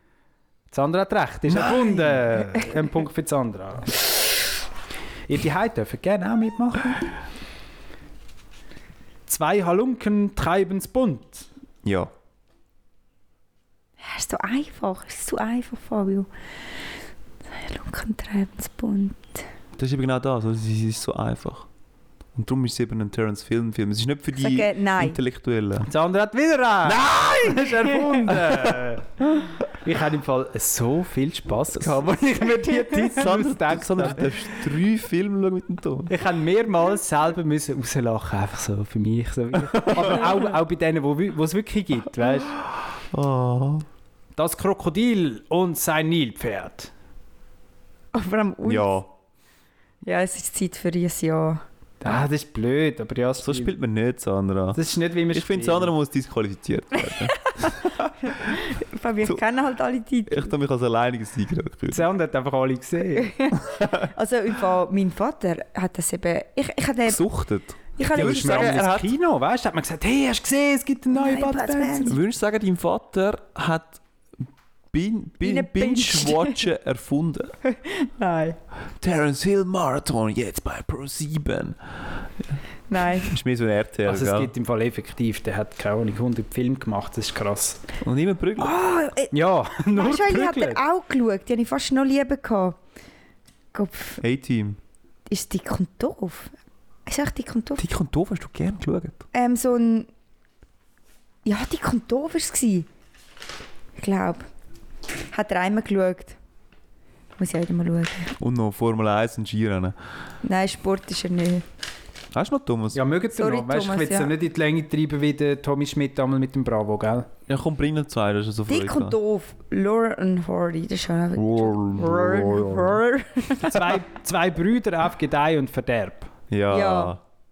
Sandra hat recht, ist erfunden. Ein Punkt für Sandra. Ihr die Heide dürfen gerne auch mitmachen. Zwei Halunken treiben's bunt. Ja. Es ist so einfach. Es ist so einfach, Fabio. Lunken Treibensbund. Das ist eben genau das. Also, es ist so einfach. Und darum ist es eben ein Terence Film Film. Es ist nicht für Ich die sage äh, nein. Intellektuellen. Sandra hat wieder recht. Nein! Das ist erfunden. Äh. ich hatte im Fall so viel Spass gehabt, als ich mir die Titel ausgedacht Sondern habe. du darfst drei Filme schauen mit dem Ton. Ich habe mehrmals selber müssen rauslachen, einfach so für mich. So. Aber auch, auch bei denen, wo wo es wirklich gibt, weißt Oh. Das Krokodil und sein Nilpferd. Aber am Ul- Ja. Ja, es ist Zeit für ein Ja. Ah, das ist blöd, aber ja, es So spielt man nicht, Sandra. Das ist nicht, wie man Ich finde, Sandra muss disqualifiziert werden. Fabio, So. ich kenne halt alle Titel. ich tue mich als alleiniger Sieger Die Sandra hat einfach alle gesehen. Also im Fall, mein Vater hat das eben... Ich, ich habe den... Gesuchtet. Ich habe Ja, wirklich ist mir sagen, er ins hat... Kino, weißt du? Hat man gesagt, hey, hast du gesehen, es gibt einen neuen Neuen Bud Bud Spencer. Spencer. Würdest du sagen, dein Vater hat Bin- Bin- Binge- Binge-Watchen erfunden? Nein, Terence Hill Marathon, jetzt bei Pro7. nein. Das ist mehr so ein RTL, Also es gell? gibt im Fall effektiv, der hat keine Ahnung, 100 Filme gemacht, das ist krass. Und immer prügeln. Oh, äh, Ja, nur wahrscheinlich hat prügeln. er auch geschaut. Die habe ich fast noch lieber gehabt. Kopf, A-Team. ist dick und doof. Ist echt dick und doof. Dick und doof hast du gern geschaut. Ähm, so ein... Ja, dick und doof war es. gewesen. Ich glaube. Hat er einmal geschaut. Muss ich auch wieder mal schauen. Und noch Formel 1 und Skirennen. Nein, Sport ist er nicht. Hast du noch Thomas? Ja, Ja, mögt ihr Sorry, noch. Weißt, ich Thomas, will es ja. nicht in die Länge treiben wie der Tommy Schmidt damals mit dem Bravo, gell? komm, bring noch zwei, das ist so Dick und doof. Lauren Hardy. Das ist schon ein Lauren doof. Hardy. Zwei, zwei Brüder auf Gedeih und Verderb. Ja. Ja.